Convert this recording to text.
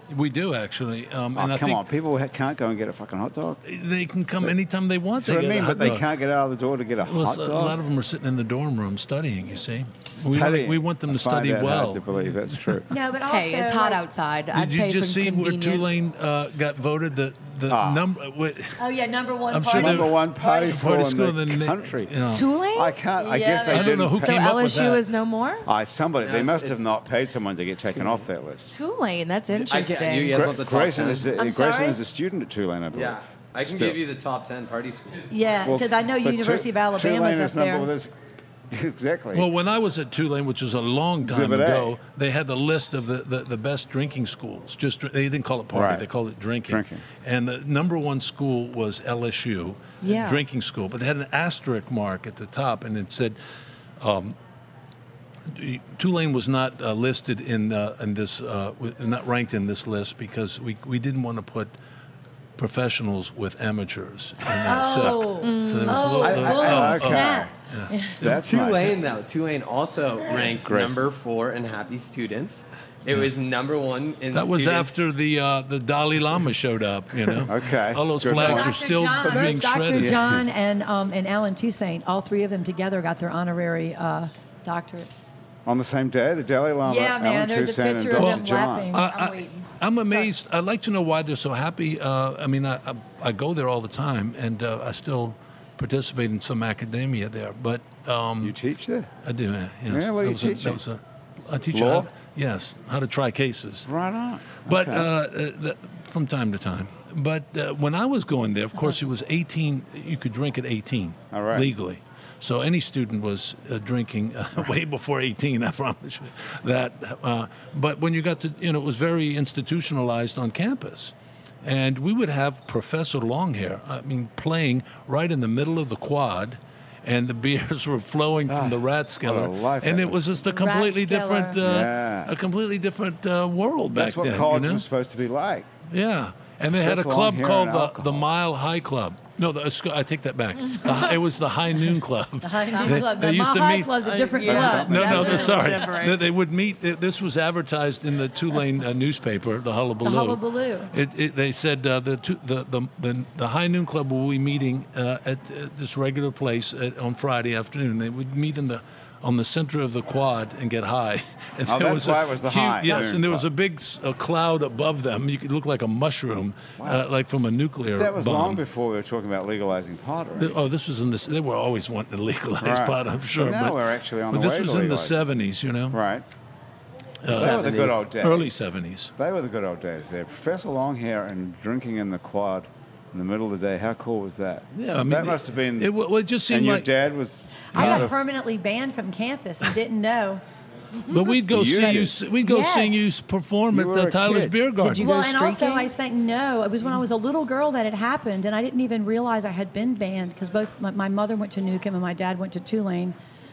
we do actually. Um, Oh, and I come think on, people ha- can't go and get a fucking hot dog. they can come anytime they want. That's what I get a mean, hot but they dog. can't get out of the door to get a Well, hot so- dog. a lot of them are sitting in the dorm room studying. You see, we want, Studying. we want them I to find study that well. Hard to believe that's true. No, but also Hey, it's hot like- outside. I'd Did you pay just for see where convenience. Tulane uh, got voted the the Ah. number? Wait, Oh yeah, number one. I'm sure party. they- Number one party school party in school the, in the na- country. you know. Tulane? I can't. I Yeah, guess they I didn't. don't know who so came up with LSU that. is no more. I somebody. No, they it's- must have it's- not paid someone to get taken off that list. Tulane. That's I can't- interesting. you- you guys Gra- want the top Grayson 10? is, a, I'm Grayson sorry? is a student at Tulane, I believe. Yeah, I can Still. give you the top ten party schools. Yeah, Well, because I know but University of Tu- Tulane Alabama's up is number there. well, there's- exactly. Well, when I was at Tulane, which was a long time Exhibit A. ago, they had the list of the, the, the best drinking schools. Just dr- they didn't call it party; Right. they called it drinking. Drinking. And the number one school was LSU, the Yeah. drinking school. But they had an asterisk mark at the top, and it said um, Tulane was not uh, listed in uh, in this uh, w- not ranked in this list because we we didn't want to put. Professionals with amateurs. in there. Oh. so, so there was a Oh, little, I- I- oh, okay. snap. that's nice. Tulane though, Tulane also ranked Grayson. number four in happy students. It was number one in That was students. after the uh, the Dalai Lama showed up, you know. Okay, All those good flags point. are still John, being Dr. shredded. John and um, and Alan Toussaint, all three of them together got their honorary uh, doctorate. On the same day, the Dalai Lama, Yeah, man, Alan there's a Toussaint, and picture of Dr. him John. laughing. I, I'm waiting. am amazed. I'd like to know why they're so happy. Uh, I mean, I, I, I go there all the time, and uh, I still participate in some academia there. But um, You teach there? I do. uh, Yes. Yeah, what do you That was a- teach you? that was a- I teach Law? you how, yes, how to try cases. Right on. But Okay. uh, uh, the, from time to time. But uh, when I was going there, of course, it was 18. You could drink at 18 Uh-huh. All right. legally. So any student was uh, drinking uh, way before 18. I promise you that. Uh, but when you got to, you know, it was very institutionalized on campus. And we would have Professor Longhair, I mean, playing right in the middle of the quad, and the beers were flowing from the rat skeller. Ah, life and that it was was. just a completely Rathskeller. different, uh, Yeah. a completely different uh, world back that's what then. you college know? was supposed to be like. Yeah, and they had a First of all, club here in called the, alcohol. the Mile High Club. No, the, sc- I take that back. The hi- it was the High Noon Club. The High Noon Club. The Mile High Club's Uh, a different club. No, That's no, something the, sorry. different. No, They would meet. th- This was advertised in the Tulane uh, newspaper, the Hullabaloo. Hullabaloo. It, it, they said uh, the, two, the, the the the High Noon Club will be meeting uh, at, uh this regular place at, on Friday afternoon. They would meet in the on the center of the quad and get high. And Oh, there that's a why it was the huge- High Yes, Noon and there was Club. a big s- a cloud above them. You could look like a mushroom, uh, like from a nuclear That was bomb. long before we were talking about legalizing pot. Th- Oh, this was in the. They were always wanting to legalize Right. pot, I'm sure. Now but, we're actually on but the this way was to in the legalize it. 70s, you know, Right. they were the good old days. early 70s. They were the good old days there. Professor Longhair and drinking in the quad in the middle of the day. How cool was that? Yeah, I mean, that must have been. It, wa- well, it just seemed and your like. dad was. I out got of- permanently banned from campus and didn't know. But we'd go You see did. you. s- We'd go Yes. sing you s- perform You at were the a Tyler's kid. Beer Garden. well, and also streaking? I sang no. It was when I was a little girl that it happened, and I didn't even realize I had been banned because both my, my mother went to Newcomb and my dad went to Tulane,